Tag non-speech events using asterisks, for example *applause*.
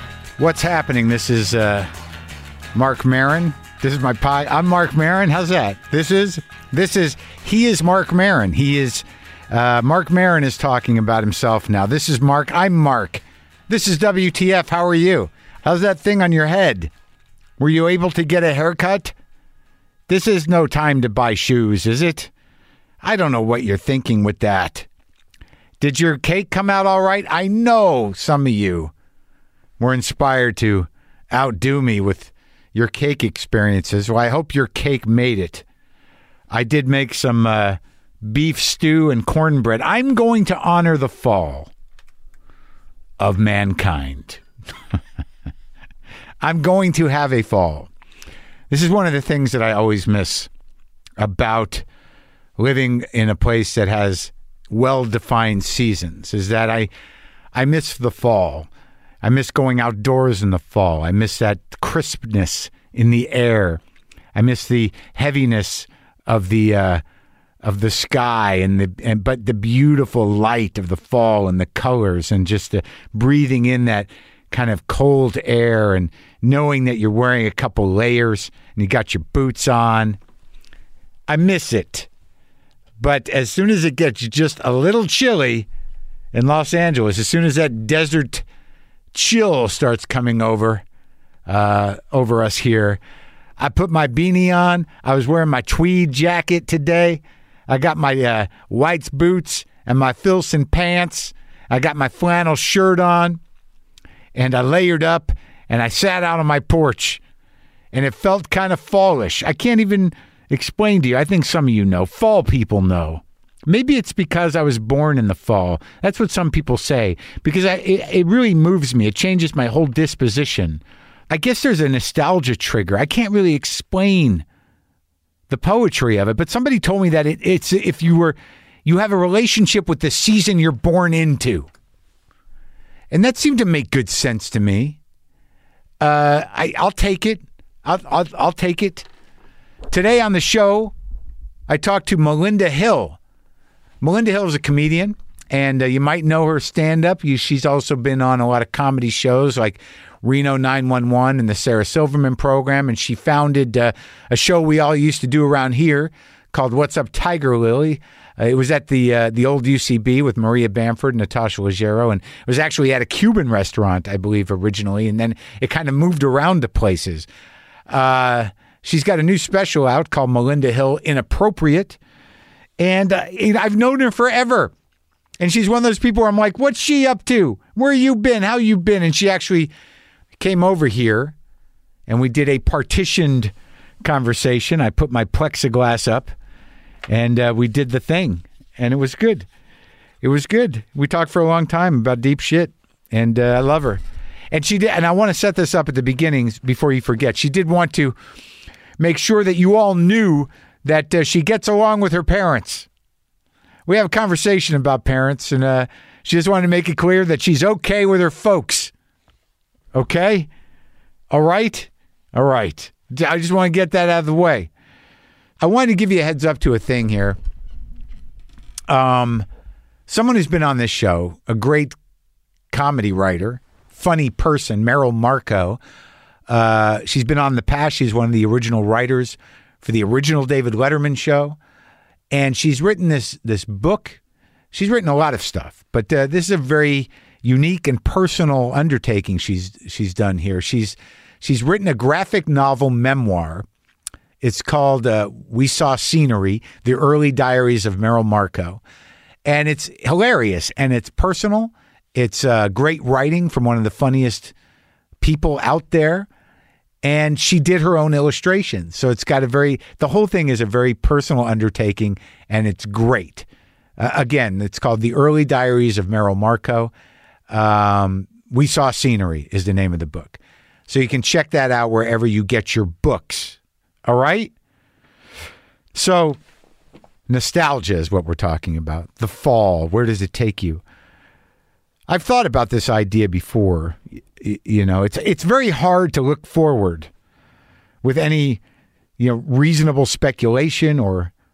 What's happening? This is uh, Mark Marin. This is my pod. I'm Mark Marin. How's that? This is this is he is Mark Marin. He is uh, Mark Marin is talking about himself now. This is Mark. I'm Mark. This is WTF. How are you? How's that thing on your head? Were you able to get a haircut? This is no time to buy shoes, is it? I don't know what you're thinking with that. Did your cake come out all right? I know some of you were inspired to outdo me with your cake experiences. Well, I hope your cake made it. I did make some uh, beef stew and cornbread. I'm going to honor the fall of mankind. *laughs* I'm going to have a fall. This is one of the things that I always miss about living in a place that has well-defined seasons is that I I miss the fall. I miss going outdoors in the fall. I miss that crispness in the air. I miss the heaviness of the uh, of the sky and the and but the beautiful light of the fall and the colors and just the breathing in that kind of cold air and knowing that you're wearing a couple layers and you got your boots on. I miss it. But as soon as it gets just a little chilly in Los Angeles, as soon as that desert chill starts coming over uh, over us here, I put my beanie on. I was wearing my tweed jacket today. I got my uh, White's boots and my Filson pants. I got my flannel shirt on, and I layered up, and I sat out on my porch and it felt kind of fallish. I can't even explain to you. I think some of you know. Fall people know. Maybe it's because I was born in the fall. That's what some people say because I, it, it really moves me. It changes my whole disposition. I guess there's a nostalgia trigger. I can't really explain the poetry of it, but somebody told me that it, it's if you were you have a relationship with the season you're born into. And that seemed to make good sense to me. Uh, I, I'll take it. I'll, I'll, I'll take it. Today on the show, I talked to Melinda Hill. Melinda Hill is a comedian, and uh, you might know her stand up. She's also been on a lot of comedy shows like Reno 911 and the Sarah Silverman program. And she founded uh, a show we all used to do around here called What's Up Tiger Lily. Uh, it was at the uh, the old UCB with Maria Bamford and Natasha Leggero, and it was actually at a Cuban restaurant, I believe, originally, and then it kind of moved around to places. Uh, she's got a new special out called Melinda Hill Inappropriate. And uh, you know, I've known her forever. And she's one of those people where I'm like, what's she up to? Where you been? How you been? And she actually came over here and we did a partitioned conversation. I put my plexiglass up and uh, we did the thing. And it was good. It was good. We talked for a long time about deep shit, and uh, I love her. And she did. And I want to set this up at the beginnings before you forget. She did want to make sure that you all knew that uh, she gets along with her parents. We have a conversation about parents, and uh, she just wanted to make it clear that she's okay with her folks. Okay, all right, all right. I just want to get that out of the way. I wanted to give you a heads up to a thing here. Um, someone who's been on this show, a great comedy writer, funny person, Meryl Marco. Uh, she's been on the past. She's one of the original writers for the original David Letterman show, and she's written this this book. She's written a lot of stuff, but uh, this is a very unique and personal undertaking she's she's done here. She's she's written a graphic novel memoir it's called uh, "We Saw Scenery: The Early Diaries of Meryl Marco," and it's hilarious and it's personal. It's uh, great writing from one of the funniest people out there, and she did her own illustrations. So it's got a very the whole thing is a very personal undertaking, and it's great. Uh, again, it's called "The Early Diaries of Meryl Marco." Um, we saw scenery is the name of the book, so you can check that out wherever you get your books. All right. So, nostalgia is what we're talking about. The fall. Where does it take you? I've thought about this idea before. Y- y- You know, it's it's very hard to look forward with any you know reasonable speculation or